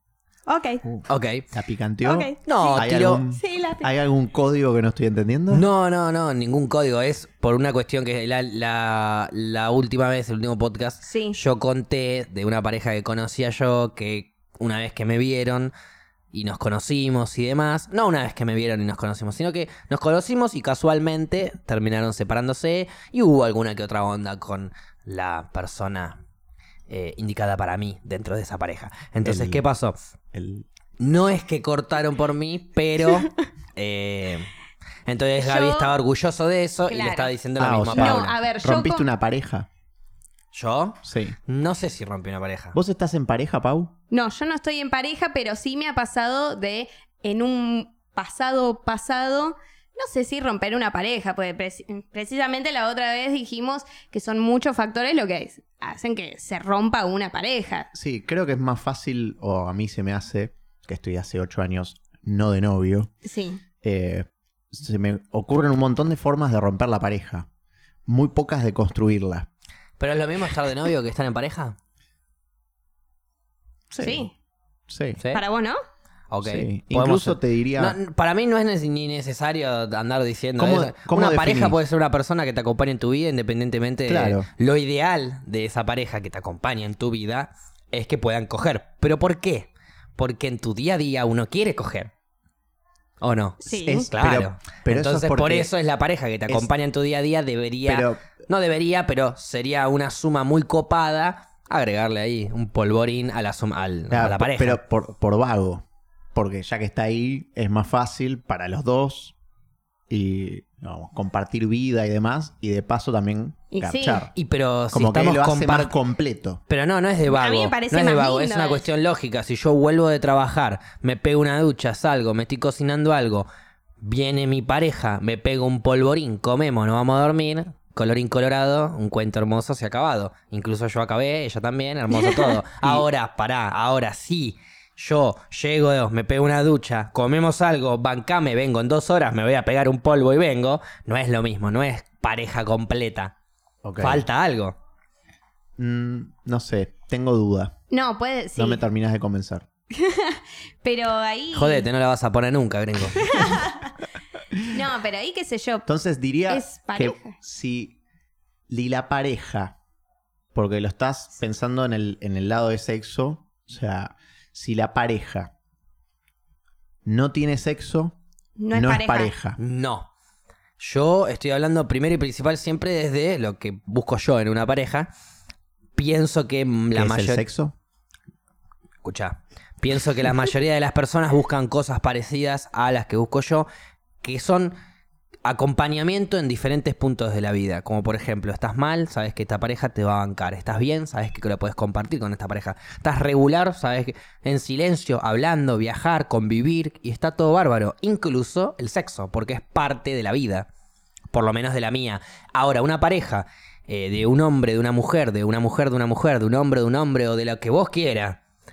Ok. Ok. ¿La picanteó? Ok. No, ¿Hay, tiró- algún, Sí, la ¿Hay algún código que no estoy entendiendo? No, no, no, ningún código. Es por una cuestión que la, la- la última vez, el último podcast, Sí. yo conté de una pareja que conocía yo que una vez que me vieron y nos conocimos y demás, no una vez que me vieron y nos conocimos, sino que nos conocimos y casualmente terminaron separándose y hubo alguna que otra onda con la persona eh, indicada para mí dentro de esa pareja. Entonces, El- ¿qué pasó? El- No es que cortaron por mí, pero. eh, entonces Yo- Gaby estaba orgulloso de eso y Claro. le estaba diciendo Ah, lo o mismo a sea, No, Paula. a ver, yo rompiste con- una pareja. Yo Sí. no sé si rompí una pareja. ¿Vos estás en pareja, Pau? No, yo no estoy en pareja, pero sí me ha pasado de en un pasado pasado, no sé si romper una pareja, porque preci- precisamente la otra vez dijimos que son muchos factores lo que es- hacen que se rompa una pareja. Sí, creo que es más fácil, o a mí se me hace, que estoy hace ocho años no de novio, Sí. eh, se me ocurren un montón de formas de romper la pareja. Muy pocas de construirla. Pero es lo mismo estar de novio que estar en pareja. Sí. Sí. ¿Sí? Para vos, ¿no? Ok. Sí. Podemos- Incluso te diría... No, n- para mí no es nece- ni necesario andar diciendo ¿Cómo- eso. cómo una definís? pareja puede ser una persona que te acompañe en tu vida independientemente Claro. de lo ideal de esa pareja que te acompaña en tu vida es que puedan coger. ¿Pero por qué? Porque en tu día a día uno quiere coger. ¿O no? Sí. Es- Claro. pero- pero eso Entonces es porque- por eso es la pareja que te es- acompaña en tu día a día debería Pero- no debería, pero sería una suma muy copada agregarle ahí un polvorín a la suma al- a Claro, la po- pareja. Pero por, por vago. Porque ya que está ahí, es más fácil para los dos. Y digamos, compartir vida y demás. Y de paso también Y sí. garchar. y pero si Como que estamos lo hace más compar- completo. Pero no, no es de vago. me parece no es de más vago, lindo es una eso. cuestión lógica. Si yo vuelvo de trabajar, me pego una ducha, salgo, me estoy cocinando algo, viene mi pareja, me pego un polvorín, comemos, nos vamos a dormir, colorín colorado, un cuento hermoso se ha acabado. Incluso yo acabé, ella también, hermoso todo. Ahora, pará, ahora sí. Yo llego, me pego una ducha, comemos algo, bancame, vengo en dos horas, me voy a pegar un polvo y vengo. No es lo mismo, no es pareja completa. Ok. Falta algo. Mm, no sé, tengo duda. No, puede, sí. No me terminas de convencer. Pero ahí. Jodete, no la vas a poner nunca, gringo. No, pero ahí qué sé yo. Entonces diría Es que pareja. si di la pareja, porque lo estás pensando en el, en el lado de sexo, o sea, si la pareja no tiene sexo, No es pareja. No. Yo estoy hablando primero y principal siempre desde lo que busco yo en una pareja. Pienso que mm, la ¿Qué es el mayoría. sexo? Escucha. Pienso que la mayoría de las personas buscan cosas parecidas a las que busco yo, que son acompañamiento en diferentes puntos de la vida. Como por ejemplo, estás mal, sabes que esta pareja te va a bancar. Estás bien, sabes que lo puedes compartir con esta pareja. Estás regular, sabes que en silencio, hablando, viajar, convivir, y está todo bárbaro. Incluso el sexo, porque es parte de la vida. Por lo menos de la mía. Ahora, una pareja eh, de un hombre, de una mujer, de una mujer, de una mujer, de un hombre, de un hombre, o de lo que vos quieras.